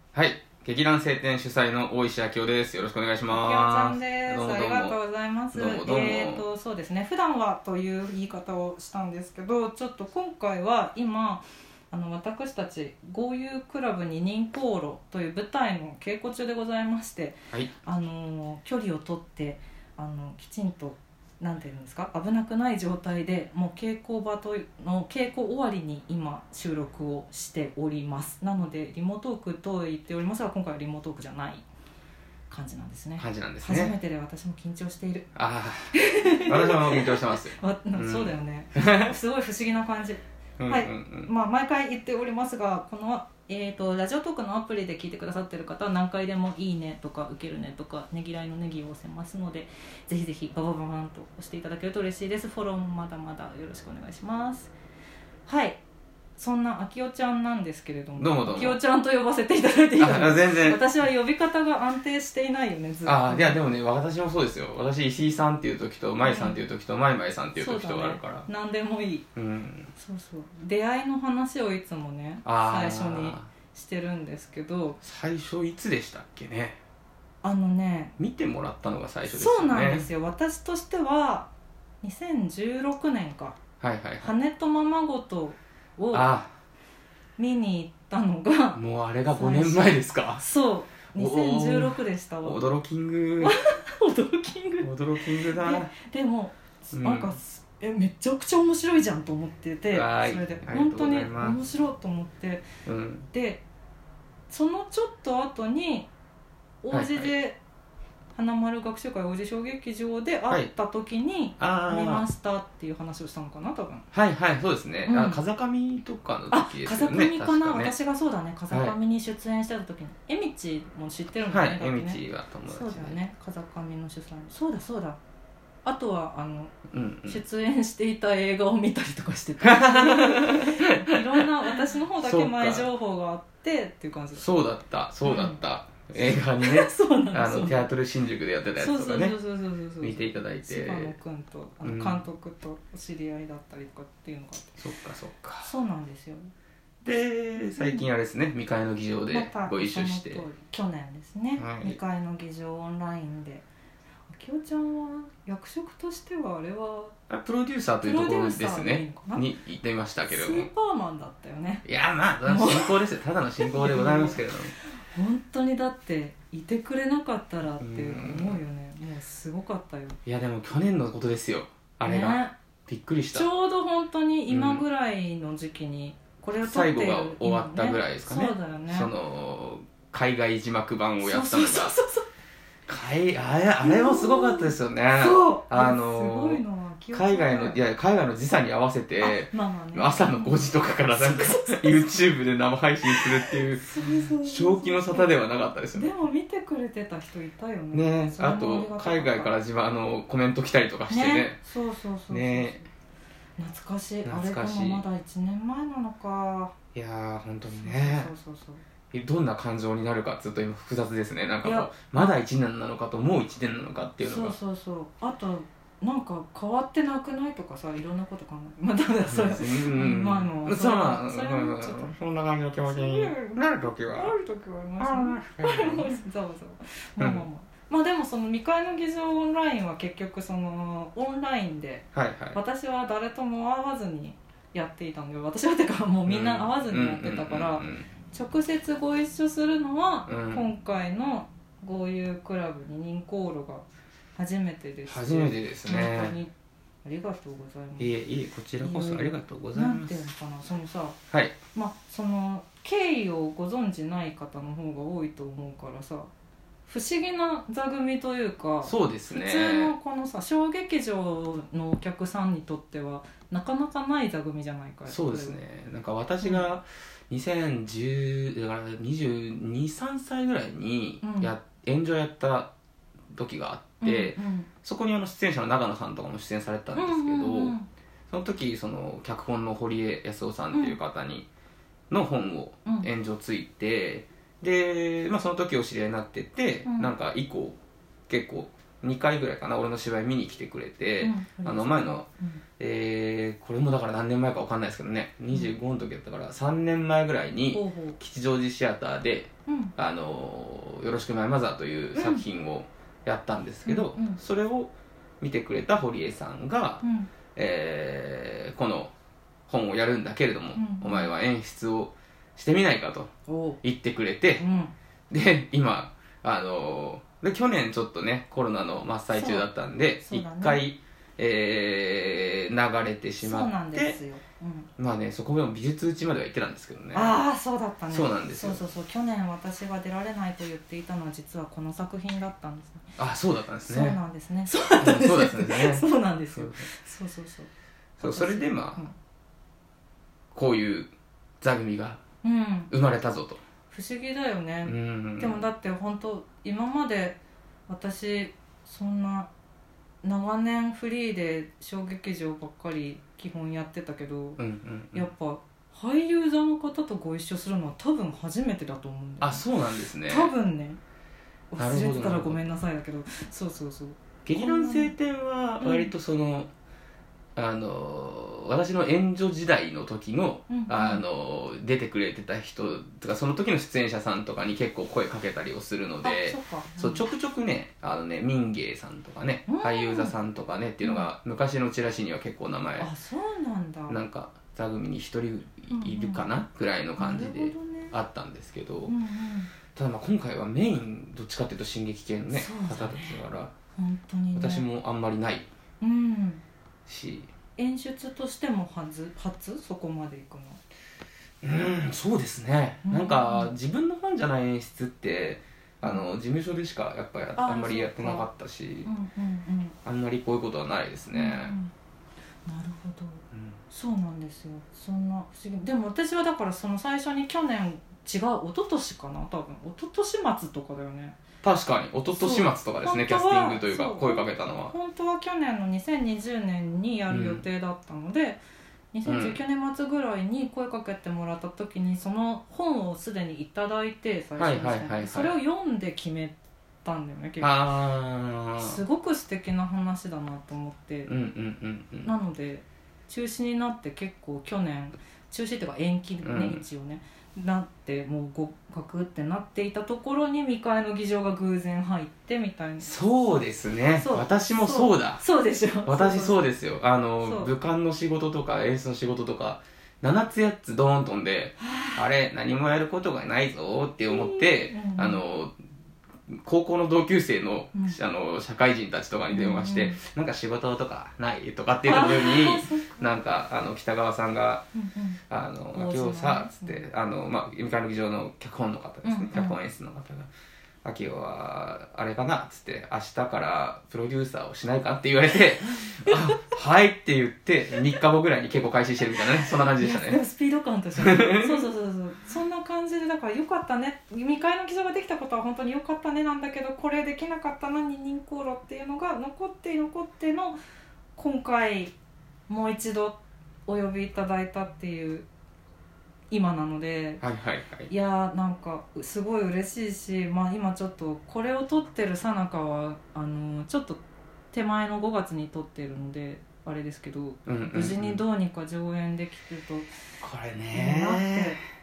はい、劇団晴天主催の大石明夫です。よろしくお願いしきおちゃまんす。ですどうもあどりうがとも。うございますどうもどうもえー、とそうですね普段はという言い方をしたんですけどちょっと今回は今あの私たち豪遊クラブ二人航路という舞台の稽古中でございましてはい、あの距離を取ってあのきちんとなんていうんですか危なくない状態でもう稽古場との稽古終わりに今収録をしておりますなのでリモートークと言っておりますが今回はリモートークじゃない感じなんですね感じなんです初めね。てで私も緊張しているああ、私も緊張して ますよ。わうんそうだよ ねすごい不思議な感じうんうんはいうん。まあ、毎回言っておりますがこの、えー、とラジオトークのアプリで聞いてくださってる方は何回でも「いいね」とか「受けるね」とか「ねぎらいのネギを押せますのでぜひぜひババババンと押していただけると嬉しいですフォローもまだまだよろしくお願いしますはいそんなあきおちゃんなんですけれどもどうもどうもあきおちゃんと呼ばせていただいていいかあ、な全然。私は呼び方が安定していないよねずっとああ、いやでもね、私もそうですよ。私、石井さんっていう時と、舞さんっていう時と、まいまいさんっていうそ時うとだねあるから。何でもいいうん。そうそう出会いの話をいつもねあ最あ、初にしてるんですけど最初いつでしたっけね。あのね見てもらったのが最初です。そうなんですすよ私としては2016年かはいはい「はい。羽とままごと」をあ見に行ったのあ、がもうあれが5年前ですか。そう2016でしたわ驚きん ぐ。驚きんぐ驚きんぐだ。でも、うんなんかえめちゃくちゃ面白いじゃんと思っててはいそれでありがと本うご当ざにいます面白いと思ってうん。でそのちょっと後に王子はで花丸学習会王子小劇場で会った時にああ。見ましたっていう話をしたのかな多分はいはいそうですね、うあん風上とかのあ時、です風よね上かな確ね私がそうだね風上に出演してた時にえみちも知ってるんだはね、いだえってみねちは友達そうだよね風上の主催そうだそうだあとはあの、うんうん出演していた映画を見たりとか してたいろんな私の方だけ前情報があってっていう感じだそうだったそうだった、映画にね そうなんあですのよテアトル新宿でやってたやそうつとそかうねそうそうそうそうそう見ていただいて菅野君とあのうん監督とお知り合いだったりとかっていうのがあって、そっかそっかそうなんですよで最近あれですね未開の議場でまたご一緒して、その通り去年ですね、はい2階の議場オンラインできおちゃんは役職としてはあれはあプロデューサーというところですプロデューサーでいいねのかなに行ってみましたスけれどもーパーマンだったよねい やまあ進行ですよただの進行でございますけれども本当にだっていてくれなかったらって思うよねもうすごかったよいやでも去年のことですよあれが、ねびっくりしたちょうど本当に今ぐらいの時期にこれを撮ってい最る後が終わったぐらいですかねそうだよねその海外字幕版をやったそうのそうそうがそう 海あれあれもすごかったですよねそうあのすごいのはきおちゃん海外のいや海外の時差に合わせあてまあまあね朝の5時とかからなんか YouTube で生配信するっていうそうそうそう正気の沙汰ではなかったですよでねも見てくれてた人いたよねねそれあもりとがた海外から自分あのコメント来たりとかしてねそうそうそうそうね懐かしい懐かしいあれでもまだ1年前なのかいやー本当にねそうそうそうえどんな感情になるかずっと今複雑ですねなんかいもやうまだ1年なのかともう1年なのかっていうのそうがそうそうあとなんか変わってなくないとかさいろんなこと考えまあだからそれあうんまあまあそうまあそれはうんちょっとそんな感じの気持ちになる時はる時はありましたねあ ざわざわまあまあまあまあでもその未開の議場オンラインは結局そのオンラインではいはい私は誰とも会わずにやっていたので私はてかもうみんな会わずにやってたからうんうんうんうん直接ご一緒するのはうん今回の豪遊クラブ二人航路が初めてです初めてです本当ねにありがとうございますいえいえこちらこそありがとうございなんまていうのすかなそのさはいまあその経緯をご存じない方の方が多いと思うからさ不思議な座組というかそうです普通のねこのさ小劇場のお客さんにとってはなかなかない座組じゃないかそうですねなんか私が2010だから223歳ぐらいにうんや炎上やった時があこっれて、うんうんそこにあの出演者の長野さんとかも出演されてたんですけど、うんうんうんその時その脚本の堀江康夫さんっていう方に、の本をうん援助ついて、で、まあ、その時お知り合いになってて、うんなんか以降結構2回ぐらいかな俺の芝居見に来てくれて、うんあの前の、うんえーこれもだから何年前か分かんないですけどね25の時だったから3年前ぐらいにほうほう吉祥寺シアターでうん「あのーよろしくマイマザー」という作品をやったんですけど、うんうんそれを見てくれた堀江さんが、うんえーこの本をやるんだけれども、うんお前は演出をしてみないかとおう言ってくれてう、んで今あので去年ちょっとねコロナの真っ最中だったんでそう一、そうだね回、えー流れてしそうなまっんでてすよ、うんまあねそこも美術打ちまでは行ってたんですけどねああそうだったねそうなんですよそうそうそう去年私が出られないと言っていたのは実はこの作品だったんですねあそうだったんですそうねなんですねそうだったんですそうですねそうなんですそようそうそうそうそうそれでまあ、うんこういう座組がうん生まれたぞと、不思議だよねう、んでもだって本当今まで私そんな長年フリーで小劇場ばっかり基本やってたけど、うんうんうんやっぱ俳優座の方とご一緒するのは多分初めてだと思うんだよあそうなんですね多分ねなるほど忘れてたらごめんなさいだけどそうそうそう劇団青天は割とその、あの私の援助時代の時のうんうんあの出てくれてた人とかその時の出演者さんとかに結構声かけたりをするのあでそっかそうちょくちょくねあのね民芸さんとかねうん俳優座さんとかねっていうのが昔のチラシには結構名前あそうなんだなんか座組に一人いるかなぐらいの感じなるでほどねあったんですけどうんうんただまあ今回はメインどっちかっていうと進撃系のねそう方だだねったから本当にね私もあんまりないうんし演出としても初初そこまで行くのうんそうですね、うんなんか自分の本じゃない演出ってあの事務所でしかやっぱりああんまりやってなかったうしんうんうんあんまりこういうことはないですうんうんね、なるほどうんそうなんですよそんな不思議でも私はだからその最初に去年違う一昨年かな多分一昨年末とかだよね確かに一昨年末とかですねキそャうスティングというか本当は声かけたのは本当は去年の2020年にやる予定だったので、2019年末ぐらいに声かけてもらった時にその本をすでにいただいて最初にはいはいはいはいそれを読んで決めたんだよね結構ああすごく素敵な話だなと思って、うんうんうんうんなので中止になって結構去年中止っていうか延期ね、うん一応ねなってもう合格ってなっていたところに未開の議場が偶然入ってみたいなそうですねそう私もそうだそうでしょ 私うそうですよあそのう武漢の仕事とか演出の仕事とか7つ8つドーン飛んであれ何もやることがないぞって思って、うんあの高校の同級生の,、うんあの社会人たちとかに電話して、うんなんか仕事とかないとかっていうところにあーそっかなんかあの北川さんがうんうん「あの王子の今日さ」つっうてあの、まあ、ゆみかの劇場の脚本の方ですね、うんうん脚本演出の方が。秋はあれかなっつって明日からプロデューサーをしないかって言わ れて「あはい」って言って3日後ぐらいに結構開始してるみたいなねそんな感じでしたいやでねもスピード感としてはそうそうそうそうそんな感じでだからよかったね未開の基礎ができたことは本当によかったねなんだけどこれできなかったな二人航路っていうのが残って残っての今回もう一度お呼びいただいたっていう今なのではいはいはいいやーなんかすごい嬉しいし、まあ、今ちょっとこれを撮ってるさなかはあのーちょっと手前の5月に撮ってるのであれですけどうんうんうん無事にどうにか上演できてるとこれいいなってね